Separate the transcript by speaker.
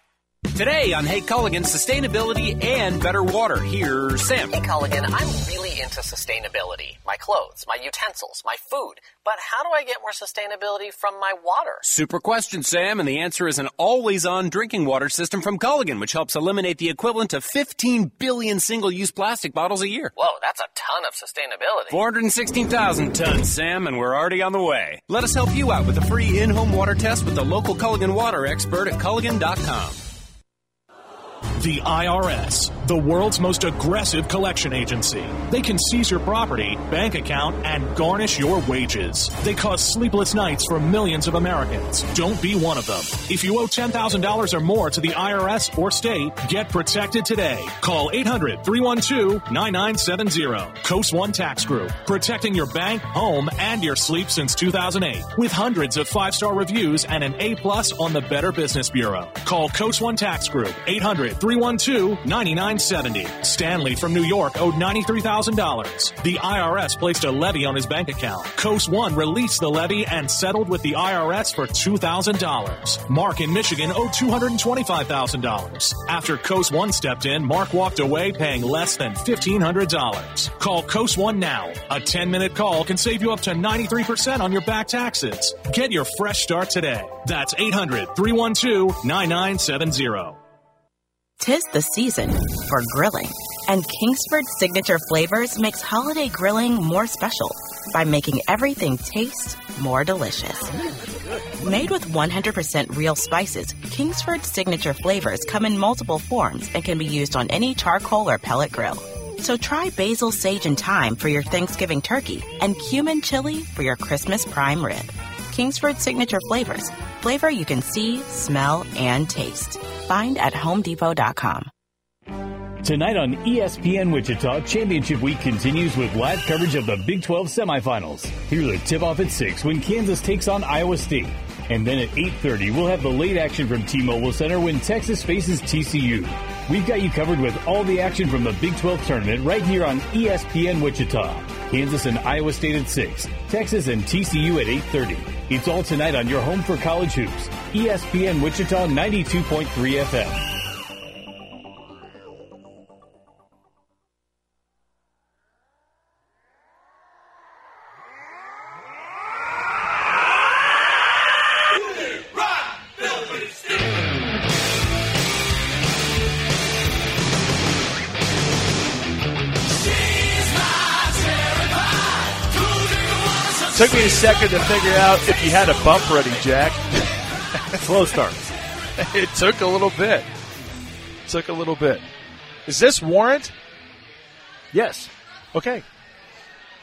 Speaker 1: Today on Hey Culligan, sustainability and better water. Here's Sam.
Speaker 2: Hey Culligan, I'm really into sustainability. My clothes, my utensils, my food. But how do I get more sustainability from my water?
Speaker 1: Super question, Sam, and the answer is an always on drinking water system from Culligan, which helps eliminate the equivalent of 15 billion single use plastic bottles a year.
Speaker 2: Whoa, that's a ton of sustainability.
Speaker 1: 416,000 tons, Sam, and we're already on the way. Let us help you out with a free in home water test with the local Culligan water expert at Culligan.com.
Speaker 3: The IRS, the world's most aggressive collection agency. They can seize your property, bank account, and garnish your wages. They cause sleepless nights for millions of Americans. Don't be one of them. If you owe $10,000 or more to the IRS or state, get protected today. Call 800 312 9970. Coast One Tax Group, protecting your bank, home, and your sleep since 2008. With hundreds of five star reviews and an A plus on the Better Business Bureau. Call Coast One Tax Group, 800 312 9970. Stanley from New York owed $93,000. The IRS placed a levy on his bank account. Coast One released the levy and settled with the IRS for $2,000. Mark in Michigan owed $225,000. After Coast One stepped in, Mark walked away paying less than $1,500. Call Coast One now. A 10 minute call can save you up to 93% on your back taxes. Get your fresh start today. That's 800 312 9970.
Speaker 4: Tis the season for grilling, and Kingsford Signature Flavors makes holiday grilling more special by making everything taste more delicious. Made with 100% real spices, Kingsford Signature Flavors come in multiple forms and can be used on any charcoal or pellet grill. So try basil, sage, and thyme for your Thanksgiving turkey and cumin chili for your Christmas prime rib. Kingsford Signature Flavors. Flavor you can see, smell, and taste. Find at homedepot.com.
Speaker 5: Tonight on ESPN Wichita, Championship Week continues with live coverage of the Big 12 semifinals. Here's a tip-off at 6 when Kansas takes on Iowa State. And then at 8.30, we'll have the late action from T-Mobile Center when Texas faces TCU. We've got you covered with all the action from the Big 12 tournament right here on ESPN Wichita. Kansas and Iowa State at 6, Texas and TCU at 8.30. It's all tonight on your home for college hoops. ESPN Wichita 92.3 FM.
Speaker 6: Took me a second to figure out if you had a bump ready, Jack.
Speaker 7: Slow start.
Speaker 6: it took a little bit. Took a little bit. Is this warrant?
Speaker 7: Yes.
Speaker 6: Okay.